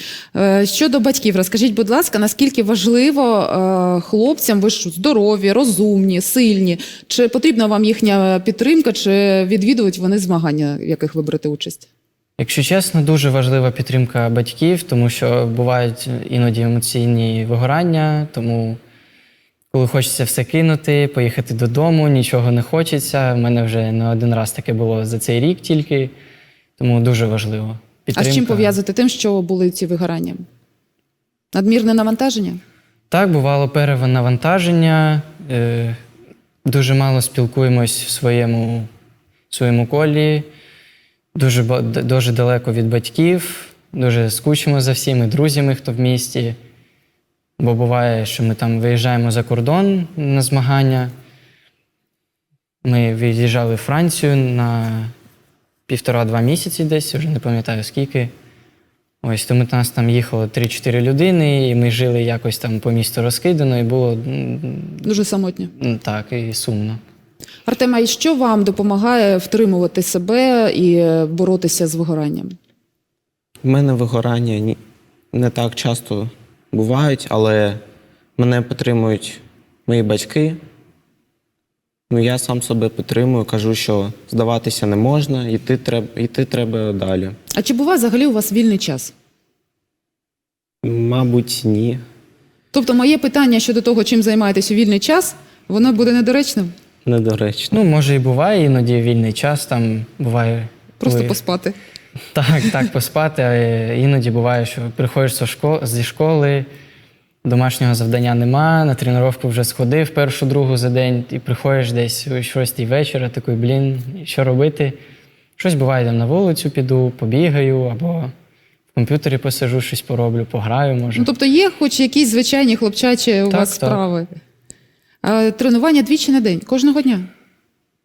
Е, Щодо батьків, розкажіть, будь ласка, наскільки важливо е, хлопцям, ви ж здорові, розумні, сильні? Чи потрібна вам їхня підтримка, чи відвідують вони змагання, в яких ви берете участь? Якщо чесно, дуже важлива підтримка батьків, тому що бувають іноді емоційні вигорання, тому коли хочеться все кинути, поїхати додому, нічого не хочеться. У мене вже не один раз таке було за цей рік тільки, тому дуже важливо. А з чим пов'язувати тим, що були ці вигорання? Надмірне навантаження? Так, бувало перевантаження. Е, дуже мало спілкуємось в своєму, в своєму колі, дуже, дуже далеко від батьків, дуже скучимо за всіми друзями, хто в місті. Бо буває, що ми там виїжджаємо за кордон на змагання. Ми виїжджали в Францію на півтора-два місяці десь, вже не пам'ятаю скільки. Ось тому нас там їхало 3-4 людини, і ми жили якось там по місту розкидано, і було Дуже самотньо. так і сумно. Артем, а що вам допомагає втримувати себе і е, боротися з вигоранням? У мене вигорання не так часто бувають, але мене підтримують мої батьки. Ну, я сам себе підтримую, кажу, що здаватися не можна, йти треба, йти треба далі. А чи буває взагалі у вас вільний час? Мабуть, ні. Тобто, моє питання щодо того, чим займаєтесь у вільний час, воно буде недоречним? Недоречно. Ну, може, і буває іноді вільний час, там буває. Просто коли- поспати. Так, так, поспати. А іноді буває, що приходиш зі школи, домашнього завдання нема, на тренування вже сходив першу, другу за день, і приходиш десь о 6 вечора, такий, блін, що робити? Щось буває, там на вулицю піду, побігаю, або в комп'ютері посижу, щось пороблю, пограю, може. Ну, тобто є хоч якісь звичайні хлопчачі у Так, вас так. справи. А, тренування двічі на день, кожного дня.